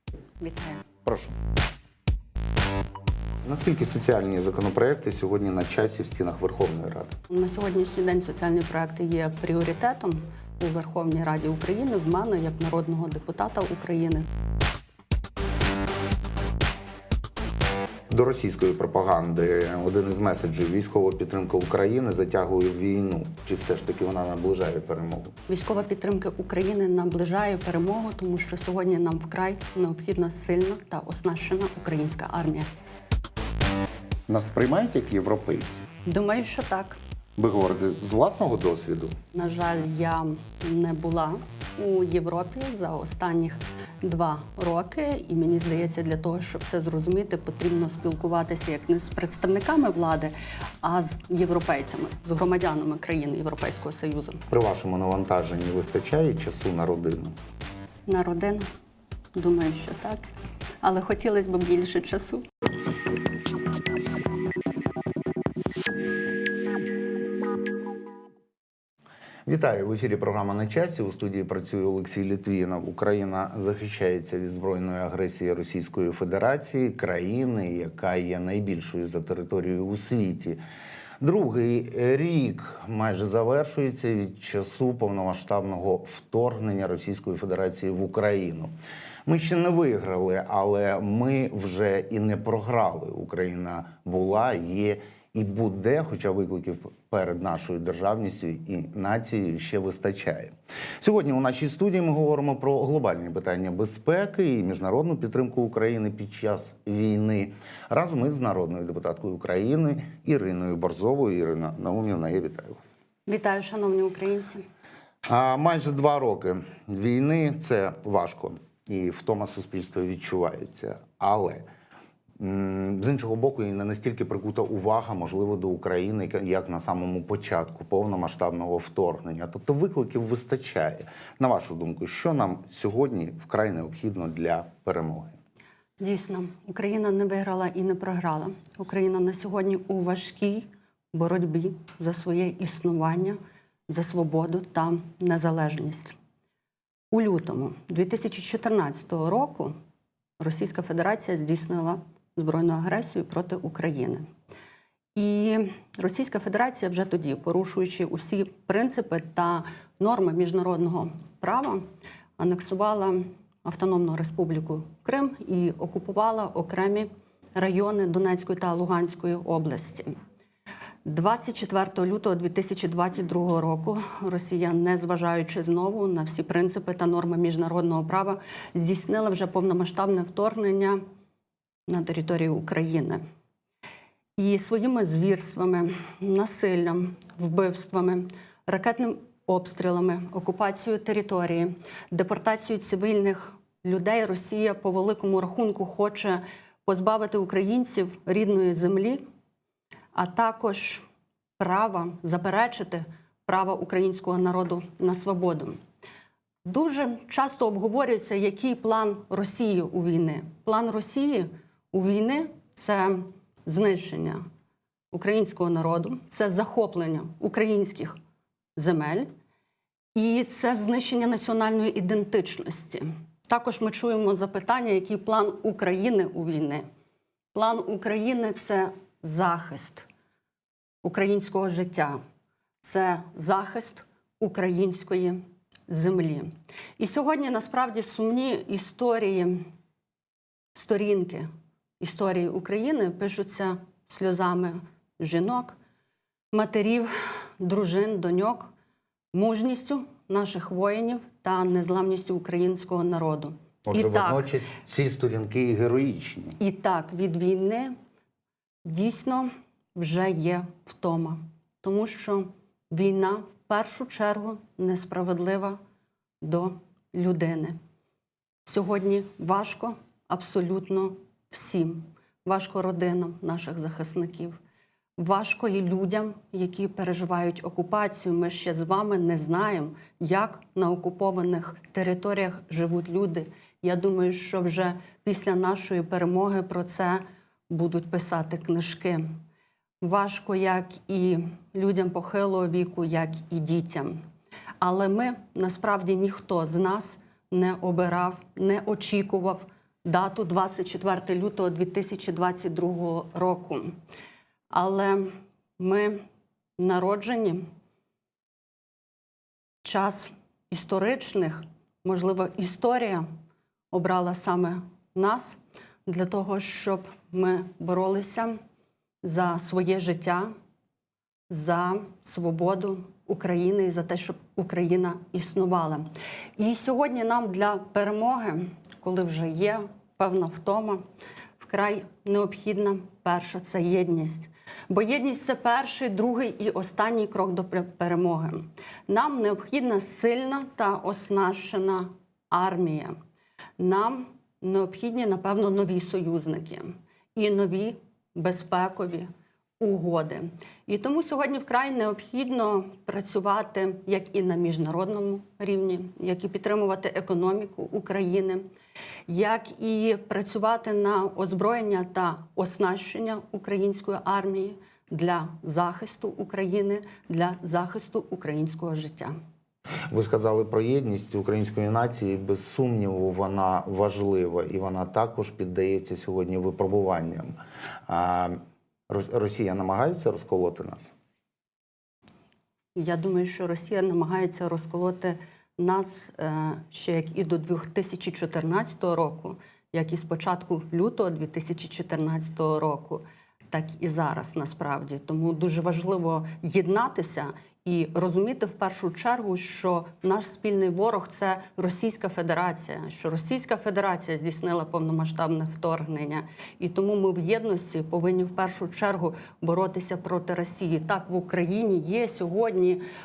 Вітаю. Прошу. Наскільки соціальні законопроекти сьогодні на часі в стінах Верховної Ради? На сьогоднішній день соціальні проекти є пріоритетом у Верховній Раді України в мене як народного депутата України. До російської пропаганди один із меседжів військова підтримка України затягує війну. Чи все ж таки вона наближає перемогу? Військова підтримка України наближає перемогу, тому що сьогодні нам вкрай необхідна сильна та оснащена українська армія. Нас сприймають як європейців? Думаю, що так. Ви говорите з власного досвіду? На жаль, я не була у Європі за останніх два роки, і мені здається, для того, щоб це зрозуміти, потрібно спілкуватися як не з представниками влади, а з європейцями, з громадянами країн Європейського Союзу. При вашому навантаженні вистачає часу на родину? На родину думаю, що так. Але хотілося б більше часу. Вітаю в ефірі. Програма на часі. У студії працює Олексій Літвінов. Україна захищається від збройної агресії Російської Федерації, країни, яка є найбільшою за територією у світі. Другий рік майже завершується від часу повномасштабного вторгнення Російської Федерації в Україну. Ми ще не виграли, але ми вже і не програли. Україна була, є і буде, хоча викликів перед нашою державністю і нацією ще вистачає. Сьогодні у нашій студії ми говоримо про глобальні питання безпеки і міжнародну підтримку України під час війни разом із народною депутаткою України Іриною Борзовою. Ірина Наумівна, я вітаю вас. Вітаю, шановні українці. А майже два роки війни це важко, і втома суспільства відчувається. Але з іншого боку, і не настільки прикута увага, можливо, до України, як на самому початку повномасштабного вторгнення. Тобто викликів вистачає. На вашу думку, що нам сьогодні вкрай необхідно для перемоги? Дійсно, Україна не виграла і не програла. Україна на сьогодні у важкій боротьбі за своє існування, за свободу та незалежність. У лютому 2014 року Російська Федерація здійснила збройну агресію проти України. І Російська Федерація вже тоді, порушуючи усі принципи та норми міжнародного права, анексувала Автономну Республіку Крим і окупувала окремі райони Донецької та Луганської області. 24 лютого 2022 року Росія, незважаючи знову на всі принципи та норми міжнародного права, здійснила вже повномасштабне вторгнення на територію України. І своїми звірствами, насиллям, вбивствами, ракетними обстрілами, окупацією території, депортацією цивільних людей Росія по великому рахунку хоче позбавити українців рідної землі, а також права заперечити права українського народу на свободу. Дуже часто обговорюється, який план Росії у війни. План Росії у війни це знищення українського народу, це захоплення українських земель і це знищення національної ідентичності. Також ми чуємо запитання, який план України у війни. План України це захист українського життя, це захист української землі. І сьогодні насправді сумні історії, сторінки історії України пишуться сльозами жінок, матерів, дружин, доньок, мужністю наших воїнів та незламністю українського народу. Отже, і так, водночас ці сторінки героїчні. і так, від війни дійсно вже є втома, тому що війна в першу чергу несправедлива до людини. Сьогодні важко абсолютно всім. Важко родинам наших захисників, важко і людям, які переживають окупацію. Ми ще з вами не знаємо, як на окупованих територіях живуть люди. Я думаю, що вже після нашої перемоги про це будуть писати книжки. Важко як і людям похилого віку, як і дітям. Але ми насправді ніхто з нас не обирав, не очікував дату 24 лютого 2022 року. Але ми народжені час історичних, можливо, історія обрала саме нас для того, щоб ми боролися за своє життя, за свободу України і за те, щоб Україна існувала. І сьогодні нам для перемоги, коли вже є певна втома, вкрай необхідна перша це єдність. Бо єдність це перший, другий і останній крок до перемоги. Нам необхідна сильна та оснащена армія. Нам необхідні, напевно, нові союзники і нові безпекові угоди. І тому сьогодні вкрай необхідно працювати як і на міжнародному рівні, як і підтримувати економіку України, як і працювати на озброєння та оснащення української армії для захисту України, для захисту українського життя. Ви сказали про єдність української нації. Без сумніву, вона важлива і вона також піддається сьогодні випробуванням. Росія намагається розколоти нас. Я думаю, що Росія намагається розколоти нас е, ще як і до 2014 року, як і з початку лютого 2014 року, так і зараз насправді. Тому дуже важливо єднатися і розуміти в першу чергу, що наш спільний ворог це Російська Федерація, що Російська Федерація здійснила повномасштабне вторгнення, і тому ми в єдності повинні в першу чергу боротися проти Росії. Так в Україні є сьогодні.